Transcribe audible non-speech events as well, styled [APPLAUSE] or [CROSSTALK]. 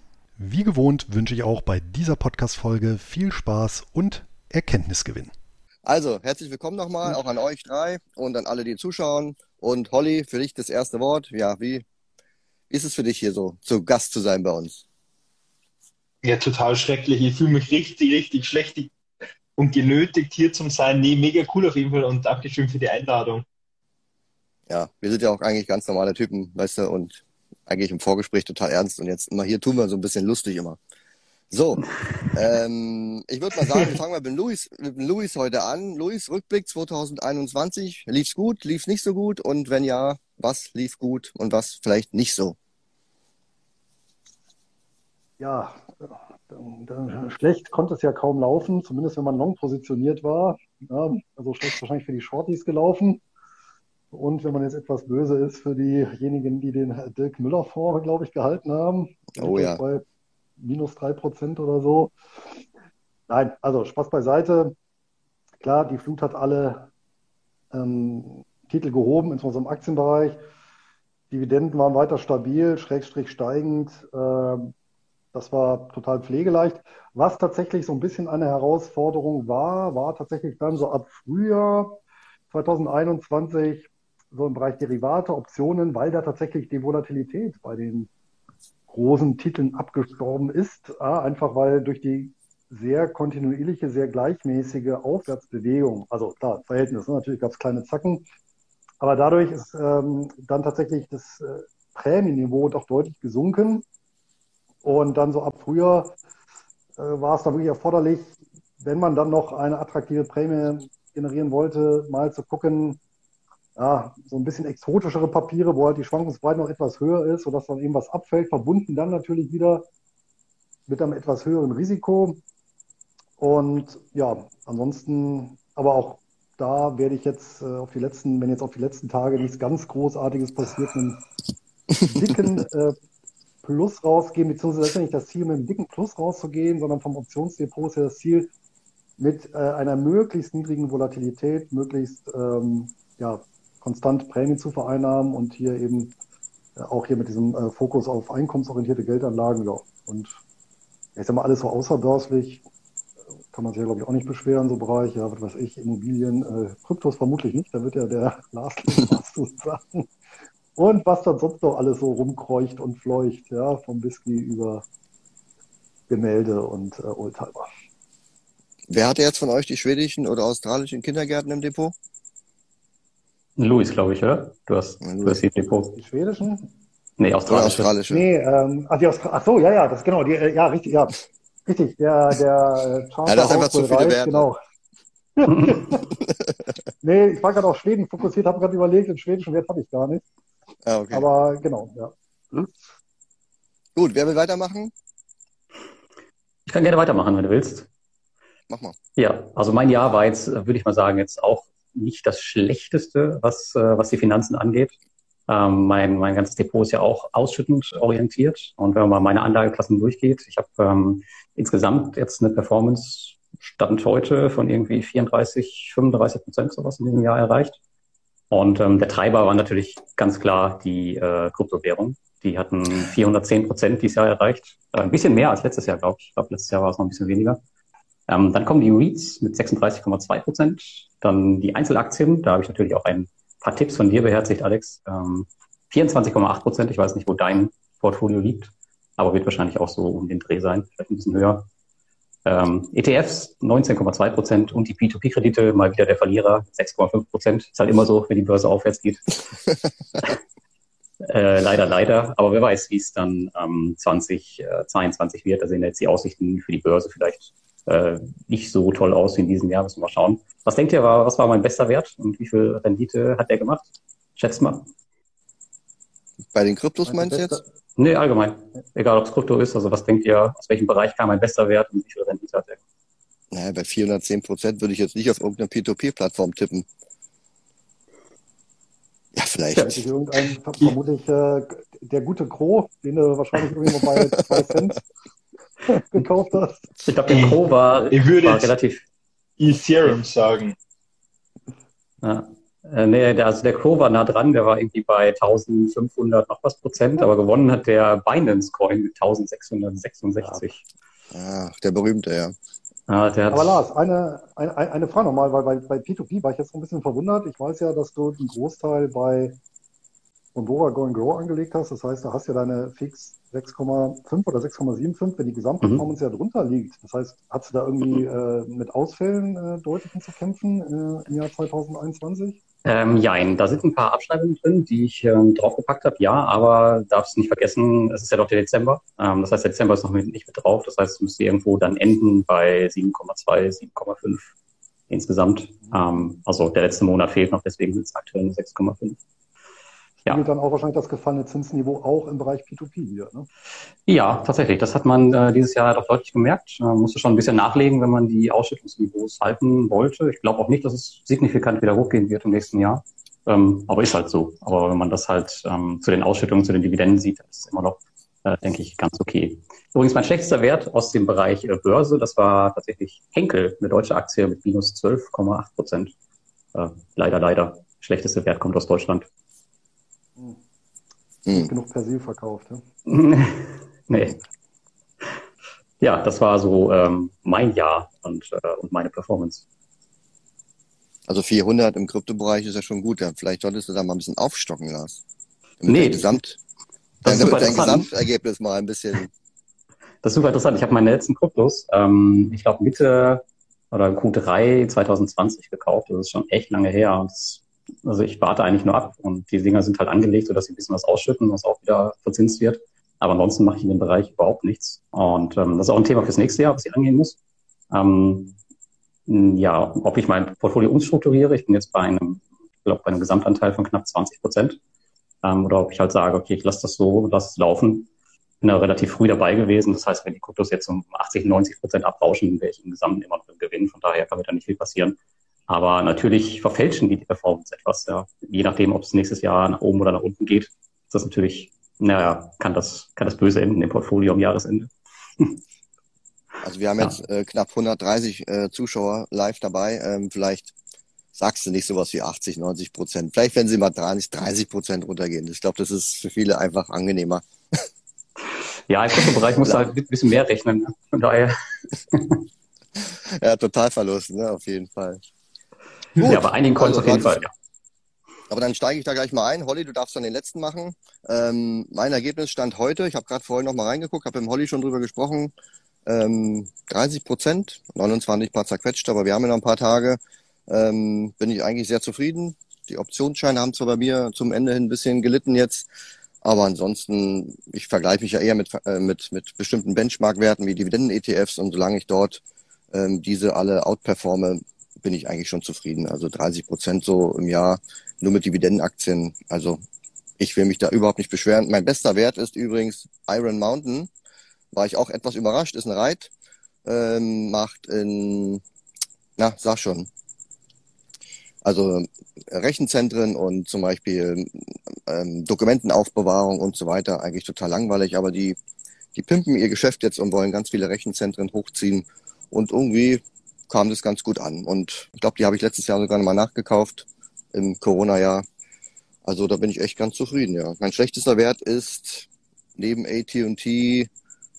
Wie gewohnt wünsche ich auch bei dieser Podcast-Folge viel Spaß und Erkenntnisgewinn. Also, herzlich willkommen nochmal, auch an euch drei und an alle, die zuschauen. Und Holly, für dich das erste Wort. Ja, wie ist es für dich hier so, zu Gast zu sein bei uns? Ja, total schrecklich. Ich fühle mich richtig, richtig schlecht und genötigt, hier zu sein. Nee, mega cool auf jeden Fall und Dankeschön für die Einladung. Ja, wir sind ja auch eigentlich ganz normale Typen, weißt du, und eigentlich im Vorgespräch total ernst und jetzt immer hier tun wir so ein bisschen lustig immer. So, ähm, ich würde mal sagen, wir fangen mal mit Luis, mit Luis heute an. Luis, Rückblick 2021. Lief's gut, lief's nicht so gut? Und wenn ja, was lief gut und was vielleicht nicht so? Ja, schlecht konnte es ja kaum laufen, zumindest wenn man long positioniert war. Ja, also schlecht wahrscheinlich für die Shorties gelaufen. Und wenn man jetzt etwas böse ist für diejenigen, die den Dirk Müller-Fonds, glaube ich, gehalten haben. Oh ja. Bei minus drei Prozent oder so. Nein, also Spaß beiseite. Klar, die Flut hat alle ähm, Titel gehoben, insbesondere im Aktienbereich. Dividenden waren weiter stabil, schrägstrich steigend. Äh, das war total pflegeleicht. Was tatsächlich so ein bisschen eine Herausforderung war, war tatsächlich dann so ab Frühjahr 2021 so im Bereich Derivate, Optionen, weil da tatsächlich die Volatilität bei den großen Titeln abgestorben ist. Einfach weil durch die sehr kontinuierliche, sehr gleichmäßige Aufwärtsbewegung, also klar, Verhältnis, natürlich gab es kleine Zacken, aber dadurch ist ähm, dann tatsächlich das äh, Prämienniveau doch deutlich gesunken. Und dann so ab Frühjahr äh, war es dann wirklich erforderlich, wenn man dann noch eine attraktive Prämie generieren wollte, mal zu gucken, ja, so ein bisschen exotischere Papiere, wo halt die Schwankungsbreite noch etwas höher ist, sodass dann eben was abfällt, verbunden dann natürlich wieder mit einem etwas höheren Risiko. Und ja, ansonsten, aber auch da werde ich jetzt äh, auf die letzten, wenn jetzt auf die letzten Tage nichts ganz Großartiges passiert, einen dicken [LAUGHS] äh, Plus rausgehen, beziehungsweise das ist ja nicht das Ziel, mit einem dicken Plus rauszugehen, sondern vom Optionsdepot ist ja das Ziel, mit äh, einer möglichst niedrigen Volatilität, möglichst ähm, ja, konstant Prämien zu vereinnahmen und hier eben äh, auch hier mit diesem äh, Fokus auf einkommensorientierte Geldanlagen. Und ich sag mal, alles so außerbörslich äh, kann man sich ja, glaube ich, auch nicht beschweren, so Bereich, ja, was weiß ich, Immobilien, äh, Kryptos vermutlich nicht, da wird ja der [LAUGHS] Lars was zu sagen. Und was dann sonst noch alles so rumkreucht und fleucht, ja, vom Whisky über Gemälde und äh, Oldtimer. Wer hatte jetzt von euch die schwedischen oder australischen Kindergärten im Depot? Luis, glaube ich, oder? Du hast, du hast die Depot. Die schwedischen? Nee, australische. australische. Nee, ähm, ach, die Austra ach so, ja, ja, das genau, die, äh, ja, richtig, ja. Richtig, der, der Charter ja, das ist einfach zu viele Werte. Genau. [LAUGHS] nee, ich war gerade auf Schweden fokussiert, habe gerade überlegt, den schwedischen Wert habe ich gar nicht. Ah, okay. Aber genau, ja. Hm? Gut, wer will weitermachen? Ich kann gerne weitermachen, wenn du willst. Mach mal. Ja, also mein Jahr war jetzt, würde ich mal sagen, jetzt auch nicht das Schlechteste, was, äh, was die Finanzen angeht. Ähm, mein, mein ganzes Depot ist ja auch ausschüttungsorientiert. Und wenn man mal meine Anlageklassen durchgeht, ich habe ähm, insgesamt jetzt eine Performance Stand heute von irgendwie 34, 35 Prozent sowas in diesem Jahr erreicht. Und ähm, der Treiber war natürlich ganz klar die äh, Kryptowährung. Die hatten 410 Prozent dieses Jahr erreicht. Äh, ein bisschen mehr als letztes Jahr, glaube ich. Ich glaube, letztes Jahr war es noch ein bisschen weniger. Ähm, dann kommen die REITs mit 36,2 Prozent. Dann die Einzelaktien. Da habe ich natürlich auch ein paar Tipps von dir beherzigt, Alex. Ähm, 24,8 Prozent. Ich weiß nicht, wo dein Portfolio liegt, aber wird wahrscheinlich auch so um den Dreh sein, vielleicht ein bisschen höher. Ähm, ETFs 19,2 Prozent und die P2P-Kredite mal wieder der Verlierer 6,5 Prozent. Ist halt immer so, wenn die Börse aufwärts geht. [LAUGHS] Äh, leider, leider. Aber wer weiß, wie es dann ähm, 2022 wird. Da sehen jetzt die Aussichten für die Börse vielleicht äh, nicht so toll aus wie in diesem Jahr. Müssen wir mal schauen. Was denkt ihr, war, was war mein bester Wert und wie viel Rendite hat der gemacht? Schätzt mal. Bei den Kryptos meinst du jetzt? Nee, allgemein. Egal, ob es Krypto ist. Also was denkt ihr, aus welchem Bereich kam mein bester Wert und wie viel Rendite hat der? Naja, bei 410 Prozent würde ich jetzt nicht auf irgendeine P2P-Plattform tippen. Ja, vielleicht. Ja, irgendein, vermutlich äh, der gute Gro, den du wahrscheinlich irgendwo bei 2 Cent [LAUGHS] [LAUGHS] gekauft hast. Ich glaube, der Gro war, ich würde war relativ. Ethereum sagen. Ja. Äh, nee, der, also der Crow war nah dran, der war irgendwie bei 1500 noch was Prozent, aber gewonnen hat der Binance Coin mit 1666. Ach, der berühmte, ja. Ja, Aber Lars, eine, eine, eine Frage nochmal, weil bei, bei P2P war ich jetzt ein bisschen verwundert. Ich weiß ja, dass du einen Großteil bei und Bova Go and Grow angelegt hast, das heißt, da hast ja deine fix 6,5 oder 6,75, wenn die Gesamtperformance mhm. ja drunter liegt. Das heißt, hast du da irgendwie äh, mit Ausfällen äh, deutlichen zu kämpfen äh, im Jahr 2021? Ähm, ja, da sind ein paar Abschreibungen drin, die ich ähm, draufgepackt habe, ja, aber darfst nicht vergessen, es ist ja doch der Dezember. Ähm, das heißt, der Dezember ist noch mit, nicht mit drauf. Das heißt, es müsste irgendwo dann enden bei 7,2, 7,5 insgesamt. Ähm, also der letzte Monat fehlt noch, deswegen sind es aktuell 6,5 spiegelt dann auch wahrscheinlich das gefallene Zinsniveau auch im Bereich P2P wieder. Ne? Ja, tatsächlich. Das hat man äh, dieses Jahr doch deutlich gemerkt. Man musste schon ein bisschen nachlegen, wenn man die Ausschüttungsniveaus halten wollte. Ich glaube auch nicht, dass es signifikant wieder hochgehen wird im nächsten Jahr. Ähm, aber ist halt so. Aber wenn man das halt ähm, zu den Ausschüttungen, zu den Dividenden sieht, ist es immer noch, äh, denke ich, ganz okay. Übrigens mein schlechtester Wert aus dem Bereich äh, Börse, das war tatsächlich Henkel, eine deutsche Aktie mit minus 12,8 Prozent. Äh, leider, leider. Schlechteste Wert kommt aus Deutschland. Hm. Genug Persil verkauft, ja? [LAUGHS] nee. Ja, das war so ähm, mein Jahr und, äh, und meine Performance. Also 400 im Kryptobereich ist ja schon gut. Ja. Vielleicht solltest du da mal ein bisschen aufstocken, Lars. Damit nee. Dein, Gesamt, dein, dein Gesamtergebnis mal ein bisschen. Das ist super interessant. Ich habe meine letzten Kryptos, ähm, ich glaube Mitte oder Q3 2020 gekauft. Das ist schon echt lange her. Und das also ich warte eigentlich nur ab und die Dinger sind halt angelegt, sodass sie ein bisschen was ausschütten, was auch wieder verzinst wird. Aber ansonsten mache ich in dem Bereich überhaupt nichts. Und ähm, das ist auch ein Thema fürs nächste Jahr, was ich angehen muss. Ähm, ja, ob ich mein Portfolio umstrukturiere, ich bin jetzt bei einem, ich glaube, bei einem Gesamtanteil von knapp 20 Prozent. Ähm, oder ob ich halt sage, okay, ich lasse das so, lasse es laufen. Bin da relativ früh dabei gewesen. Das heißt, wenn die Kryptos jetzt um 80, 90 Prozent abrauschen, wäre ich im Gesamten immer noch im Gewinn. Von daher kann mir da nicht viel passieren. Aber natürlich verfälschen die die Performance etwas. Ja. Je nachdem, ob es nächstes Jahr nach oben oder nach unten geht, ist das natürlich, naja, kann das, kann das böse enden im Portfolio am Jahresende. [LAUGHS] Also wir haben ja. jetzt äh, knapp 130 äh, Zuschauer live dabei. Ähm, vielleicht sagst du nicht sowas wie 80, 90 Prozent. Vielleicht, wenn sie mal 30, 30 Prozent runtergehen. Ich glaube, das ist für viele einfach angenehmer. [LAUGHS] Ja, im Kryptobereich musst du halt ein bisschen mehr rechnen. Von daher. [LAUGHS] ja, Totalverlust, ne, auf jeden Fall. Gut. Ja, bei einigen Coins also, auf jeden Fall, ja. Aber dann steige ich da gleich mal ein. Holly, du darfst dann den letzten machen. Ähm, mein Ergebnis stand heute, ich habe gerade vorhin noch mal reingeguckt, habe mit dem Holly schon drüber gesprochen, ähm, 30 Prozent, 29 paar zerquetscht, aber wir haben ja noch ein paar Tage. Ähm, bin ich eigentlich sehr zufrieden. Die Optionsscheine haben zwar bei mir zum Ende hin ein bisschen gelitten jetzt, aber ansonsten, ich vergleiche mich ja eher mit, äh, mit, mit bestimmten Benchmark-Werten wie Dividenden-ETFs und solange ich dort ähm, diese alle outperforme, bin ich eigentlich schon zufrieden. Also 30 Prozent so im Jahr nur mit Dividendenaktien. Also ich will mich da überhaupt nicht beschweren. Mein bester Wert ist übrigens Iron Mountain. War ich auch etwas überrascht. Ist ein Reit. Ähm, macht in, na, sag schon. Also Rechenzentren und zum Beispiel ähm, Dokumentenaufbewahrung und so weiter. Eigentlich total langweilig, aber die, die pimpen ihr Geschäft jetzt und wollen ganz viele Rechenzentren hochziehen. Und irgendwie kam das ganz gut an. Und ich glaube, die habe ich letztes Jahr sogar nochmal nachgekauft im Corona-Jahr. Also da bin ich echt ganz zufrieden, ja. Mein schlechtester Wert ist neben AT&T